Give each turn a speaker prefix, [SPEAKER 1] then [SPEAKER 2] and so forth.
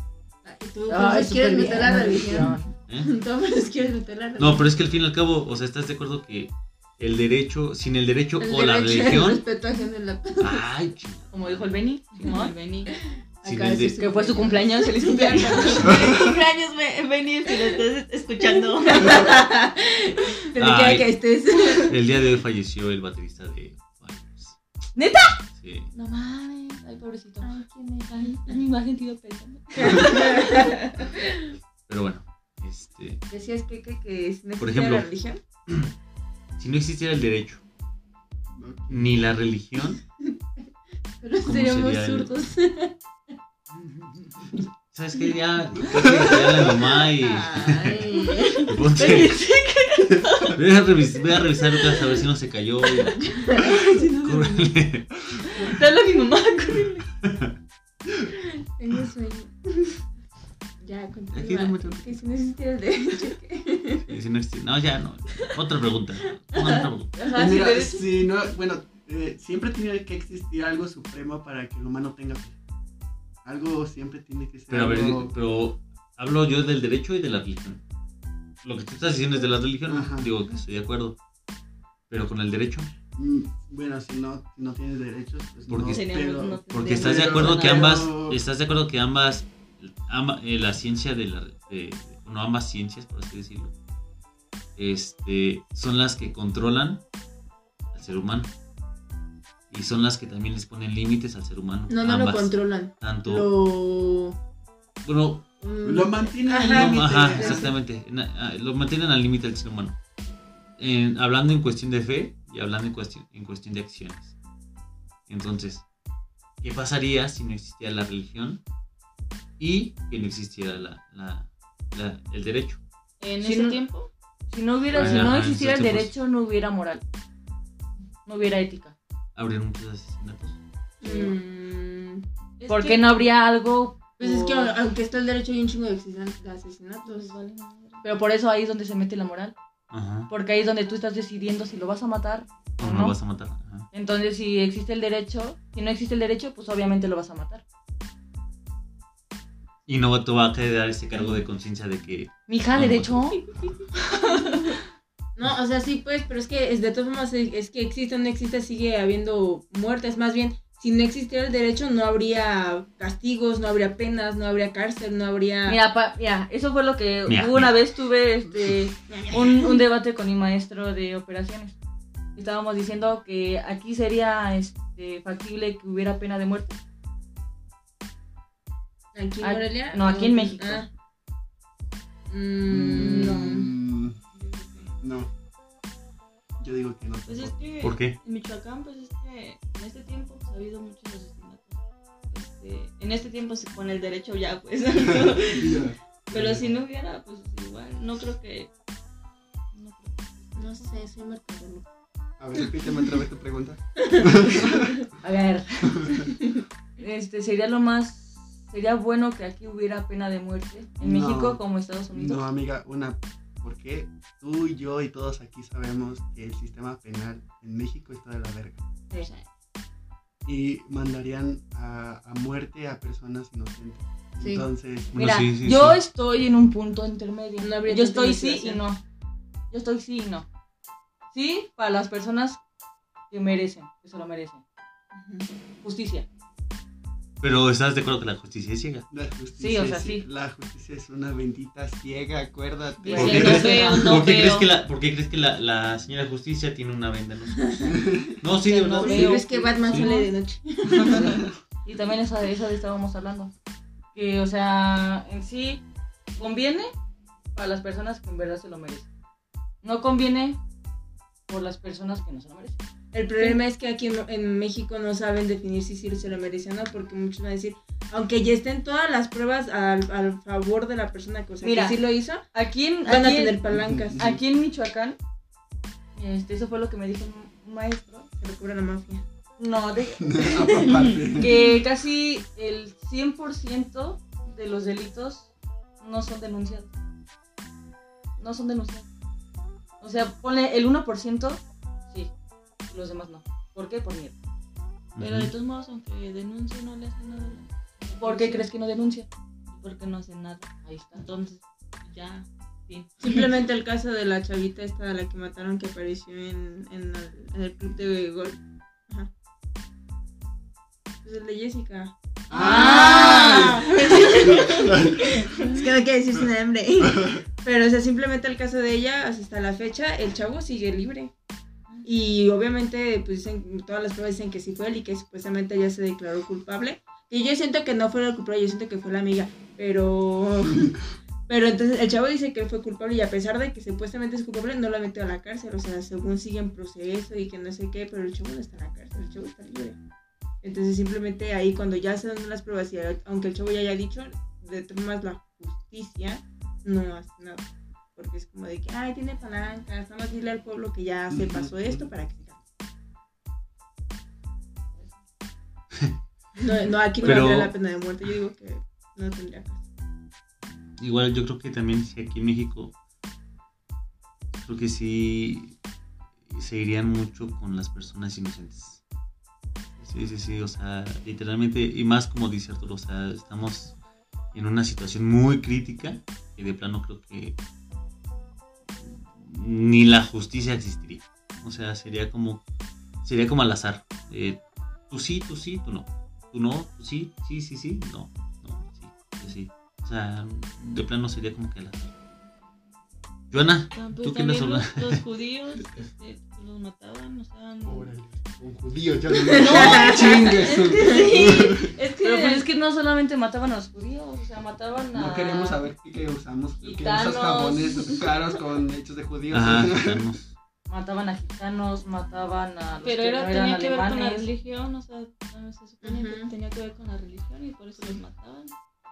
[SPEAKER 1] Ay, ah, tú entonces quieres meter la religión.
[SPEAKER 2] ¿eh?
[SPEAKER 1] Tú entonces quieres meter la religión.
[SPEAKER 2] No, pero es que al fin y al cabo, o sea, ¿estás de acuerdo que el derecho, sin el derecho
[SPEAKER 1] El
[SPEAKER 2] o la
[SPEAKER 1] derecho al
[SPEAKER 2] religión.
[SPEAKER 1] respeto ajeno en la paz.
[SPEAKER 2] Ay, chingada.
[SPEAKER 3] Como dijo el Benny, Simón,
[SPEAKER 4] Vení.
[SPEAKER 2] Sin
[SPEAKER 1] Acá
[SPEAKER 2] el
[SPEAKER 1] sí
[SPEAKER 2] de-
[SPEAKER 1] se
[SPEAKER 3] que fue su cumpleaños, feliz cumpleaños.
[SPEAKER 4] Feliz cumpleaños, Be- Benny, si lo estás escuchando.
[SPEAKER 1] Donde quiera
[SPEAKER 2] Ay.
[SPEAKER 1] que este estés.
[SPEAKER 2] El día de hoy falleció el baterista de Fires.
[SPEAKER 3] ¿Neta?
[SPEAKER 2] Sí.
[SPEAKER 3] No mames, ay pobrecito.
[SPEAKER 1] Ay, ¿quién es?
[SPEAKER 3] Ay, es mi imagen tío pensando.
[SPEAKER 2] Pero bueno, este,
[SPEAKER 1] Decías que, que, que si no
[SPEAKER 2] Por
[SPEAKER 1] existiera
[SPEAKER 2] ejemplo.
[SPEAKER 1] la religión.
[SPEAKER 2] si no existiera el derecho ni la religión,
[SPEAKER 1] Pero
[SPEAKER 2] ¿Cómo
[SPEAKER 1] seríamos
[SPEAKER 2] sería el-
[SPEAKER 1] zurdos.
[SPEAKER 2] ¿sabes qué? Ya, ya la mamá y
[SPEAKER 1] Ay.
[SPEAKER 2] ponte. Ve a, revis- ve a revisar Lucas a ver si no se cayó. y- Cúbrele.
[SPEAKER 3] Dale a mi mamá, corre.
[SPEAKER 1] Tengo sueño. Ya,
[SPEAKER 2] Aquí no
[SPEAKER 1] continúa.
[SPEAKER 2] mucho.
[SPEAKER 1] Que si no existiera el derecho. que-
[SPEAKER 2] Y si no existe- No, ya no. Otra pregunta. Pongan otra pregunta.
[SPEAKER 4] Ajá, si
[SPEAKER 5] Mira,
[SPEAKER 4] te des-
[SPEAKER 5] sí, no, bueno, eh, siempre tiene que existir algo supremo para que el humano tenga fe. Algo siempre tiene que ser.
[SPEAKER 2] Pero a ver,
[SPEAKER 5] algo-
[SPEAKER 2] pero hablo yo del derecho y de la religión. Lo que tú estás diciendo es de la religión.
[SPEAKER 5] Ajá.
[SPEAKER 2] Digo que estoy de acuerdo. Pero con el derecho.
[SPEAKER 5] Mm, Bueno, si no, si no tienes derechos, pues
[SPEAKER 2] Porque-
[SPEAKER 5] no,
[SPEAKER 4] Seríamos
[SPEAKER 5] pero-
[SPEAKER 4] unos-
[SPEAKER 2] Porque
[SPEAKER 4] Pero-
[SPEAKER 2] estás de acuerdo que
[SPEAKER 5] pero-
[SPEAKER 2] ambas, estás de acuerdo que ambas, ama- eh, la ciencia de la, de- no ambas ciencias, por así decirlo, este, son las que controlan al ser humano y son las que también les ponen límites al ser humano.
[SPEAKER 1] No, no
[SPEAKER 2] ambas,
[SPEAKER 1] lo controlan.
[SPEAKER 2] Tanto,
[SPEAKER 1] Lo.
[SPEAKER 2] bueno,
[SPEAKER 1] mm,
[SPEAKER 5] Lo mantiene al
[SPEAKER 1] Ajá.
[SPEAKER 2] no,
[SPEAKER 5] límite.
[SPEAKER 2] ajá,
[SPEAKER 1] sí.
[SPEAKER 2] exactamente, na- ah, lo mantienen al límite al ser humano. En- hablando en cuestión de fe y hablando en cuestión, en cuestión de acciones. Entonces, ¿qué pasaría si no existiera la religión y que no existiera la- la- la- el derecho?
[SPEAKER 4] En
[SPEAKER 3] Si
[SPEAKER 4] ese
[SPEAKER 3] no-
[SPEAKER 4] tiempo,
[SPEAKER 3] Si no hubiera,
[SPEAKER 2] Ajá,
[SPEAKER 3] si no
[SPEAKER 2] en
[SPEAKER 3] existiera el
[SPEAKER 2] esos tiempos.
[SPEAKER 3] derecho, no hubiera moral. No hubiera ética.
[SPEAKER 2] Habría muchos asesinatos.
[SPEAKER 1] mm,
[SPEAKER 4] es
[SPEAKER 3] ¿Por
[SPEAKER 4] que-
[SPEAKER 3] qué no habría algo?
[SPEAKER 1] Pues es que
[SPEAKER 3] por-
[SPEAKER 1] aunque está el derecho hay un chingo de asesina- de asesinatos.
[SPEAKER 4] Pues vale, madre.
[SPEAKER 3] Pero por eso ahí es donde se mete la moral.
[SPEAKER 2] Ajá.
[SPEAKER 3] Porque ahí es donde tú estás decidiendo si lo vas a matar o
[SPEAKER 2] ¿O no
[SPEAKER 3] no.
[SPEAKER 2] vas a matar? Ajá.
[SPEAKER 3] Entonces, si existe el derecho, si no existe el derecho, pues obviamente lo vas a matar.
[SPEAKER 2] Y no te va a quedar ese cargo de conciencia de que...
[SPEAKER 3] Mija,
[SPEAKER 2] No,
[SPEAKER 3] derecho.
[SPEAKER 1] No, o sea, sí, pues, pero es que es de todas formas es es que existe o no existe, sigue habiendo muertes. Más bien, si no existiera el derecho, no habría castigos, no habría penas, no habría cárcel, no habría.
[SPEAKER 3] Mira, pa- mira, eso fue lo que
[SPEAKER 2] Mira,
[SPEAKER 3] hubo una
[SPEAKER 2] mira.
[SPEAKER 3] vez tuve este, un, un debate con mi maestro de operaciones. Estábamos diciendo que aquí sería este, factible que hubiera pena de muerte.
[SPEAKER 1] ¿Aquí en
[SPEAKER 3] Ah,
[SPEAKER 1] Morelia?
[SPEAKER 3] no, aquí en México.
[SPEAKER 1] Ah. Mm, no.
[SPEAKER 5] Mm, No. Yo digo que no.
[SPEAKER 4] Pues es que
[SPEAKER 2] ¿Por qué?
[SPEAKER 4] en Michoacán, pues es que en este tiempo pues, ha habido muchos asesinatos. Este, en este tiempo se pone el derecho ya, pues.
[SPEAKER 5] Ya.
[SPEAKER 4] Pero si no hubiera, pues igual, no creo que... No creo que-
[SPEAKER 1] No sé, soy mercadólogo.
[SPEAKER 5] A ver, repíteme otra vez tu pregunta.
[SPEAKER 3] A ver. este, sería lo más. Sería bueno que aquí hubiera pena de muerte en
[SPEAKER 5] No.
[SPEAKER 3] México como Estados Unidos.
[SPEAKER 5] No, amiga, una. Porque tú y yo y todos aquí sabemos que el sistema penal en México está de la verga.
[SPEAKER 4] o sea,
[SPEAKER 5] Y mandarían a, a muerte a personas inocentes.
[SPEAKER 1] Sí.
[SPEAKER 5] Entonces,
[SPEAKER 2] Bueno,
[SPEAKER 3] Mira,
[SPEAKER 2] sí, sí,
[SPEAKER 3] yo
[SPEAKER 2] sí.
[SPEAKER 3] estoy en un punto intermedio.
[SPEAKER 1] No habría
[SPEAKER 3] yo
[SPEAKER 1] tanta
[SPEAKER 3] estoy sí y
[SPEAKER 1] investigación.
[SPEAKER 3] no. Yo estoy sí y no. Sí, para las personas que merecen, que se lo merecen. Justicia.
[SPEAKER 2] Pero estás de acuerdo que la justicia es ciega.
[SPEAKER 5] la justicia.
[SPEAKER 3] Sí, o sea,
[SPEAKER 5] es-
[SPEAKER 3] sí.
[SPEAKER 5] La justicia es una bendita ciega, acuérdate.
[SPEAKER 2] ¿Por
[SPEAKER 4] Pues, sí,
[SPEAKER 2] qué
[SPEAKER 4] no
[SPEAKER 2] crees-
[SPEAKER 4] veo, no
[SPEAKER 2] ¿Por qué crees
[SPEAKER 4] veo.
[SPEAKER 2] que la, por qué crees que la, la señora justicia tiene una venda? en los ojos? No, sí, de
[SPEAKER 3] No
[SPEAKER 2] verdad.
[SPEAKER 3] veo.
[SPEAKER 1] es que Batman
[SPEAKER 2] Sí.
[SPEAKER 1] sale de noche.
[SPEAKER 3] Y también eso, eso de estábamos hablando. Que, o sea, en sí conviene para las personas que en verdad se lo merecen. No conviene por las personas que no se lo merecen.
[SPEAKER 1] El problema es que aquí en, en México no saben definir si sí se lo merece o no, porque muchos van a decir, aunque ya estén todas las pruebas al, al favor de la persona que, o sea,
[SPEAKER 3] Mira.
[SPEAKER 1] que sí lo hizo,
[SPEAKER 3] Aquí en,
[SPEAKER 1] van a
[SPEAKER 3] aquí en-
[SPEAKER 1] tener palancas.
[SPEAKER 5] Ujú.
[SPEAKER 3] aquí en Michoacán, este, eso fue lo que me dijo un- un maestro.
[SPEAKER 1] Se lo cobra la mafia.
[SPEAKER 3] No, de,
[SPEAKER 5] Aparte.
[SPEAKER 3] que casi el 100% de los delitos no son denunciados. No son denunciados. O sea, ponle el 1%, sí, y los demás no. ¿Por qué? Por miedo.
[SPEAKER 4] Pero de todos modos, aunque denuncie, no le hacen nada.
[SPEAKER 3] ¿Por qué crees que no denuncia?
[SPEAKER 4] Porque no hacen nada.
[SPEAKER 3] Ahí está.
[SPEAKER 4] Entonces, ya.
[SPEAKER 3] Fin.
[SPEAKER 1] Simplemente el caso de la chavita esta a la que mataron que apareció en, en el, en el club de golf. Ajá. Pues el de Jessica.
[SPEAKER 3] Ah.
[SPEAKER 1] Es que no quiero decir su nombre. Pero, o sea, simplemente el caso de ella, hasta la fecha, el chavo sigue libre. Y obviamente, pues dicen, todas las pruebas dicen que sí fue él y que supuestamente ella se declaró culpable. Y yo siento que no fue el culpable, yo siento que fue la amiga. Pero. Pero entonces el chavo dice que él fue culpable y a pesar de que supuestamente es culpable, no lo metió a la cárcel. O sea, según sigue en proceso y que no sé qué, pero el chavo no está en la cárcel, el chavo está libre. Entonces simplemente ahí cuando ya se dan las pruebas y aunque el chavo ya haya dicho, de tomas la justicia, no hace nada. Porque es como de que, ay, tiene palancas, nada más dile al pueblo que ya se pasó esto para que se calme. No, no, aquí no
[SPEAKER 2] Pero-
[SPEAKER 1] valdría la pena de muerte. Yo digo que no tendría caso.
[SPEAKER 2] Igual yo creo que también si aquí en México, creo que sí se irían mucho con las personas inocentes. Sí, sí, sí, o sea, literalmente, y más como dice Arturo, o sea, estamos en una situación muy crítica que de plano creo que ni la justicia existiría. O sea, sería como, sería como al azar. eh, tú sí, tú sí, tú no. Tú no, tú sí, sí, sí, sí, no, no, sí, sí, sí. O sea, de plano sería como que la. Joana,
[SPEAKER 4] Pues
[SPEAKER 2] ¿Tú qué
[SPEAKER 4] también
[SPEAKER 2] nos
[SPEAKER 4] los, los judíos este, los mataban, o sea. no-
[SPEAKER 5] Órale, un judío, ya no
[SPEAKER 4] No,
[SPEAKER 5] chingues.
[SPEAKER 4] Sí, es que,
[SPEAKER 3] Pero pues es que no solamente mataban a los judíos, o sea, mataban a.
[SPEAKER 5] No queremos saber qué usamos, que usas
[SPEAKER 4] Gitanos.
[SPEAKER 5] jabones caros con hechos de judíos.
[SPEAKER 2] ajá, danos.
[SPEAKER 3] Mataban a gitanos, mataban a. Los
[SPEAKER 4] pero
[SPEAKER 3] Pues que
[SPEAKER 4] era,
[SPEAKER 3] no eran
[SPEAKER 4] tenía que ver con la
[SPEAKER 3] alemanes.
[SPEAKER 4] religión, o sea, no, se supone que
[SPEAKER 1] Ujú.
[SPEAKER 4] tenía que ver con la religión y por eso los mataban.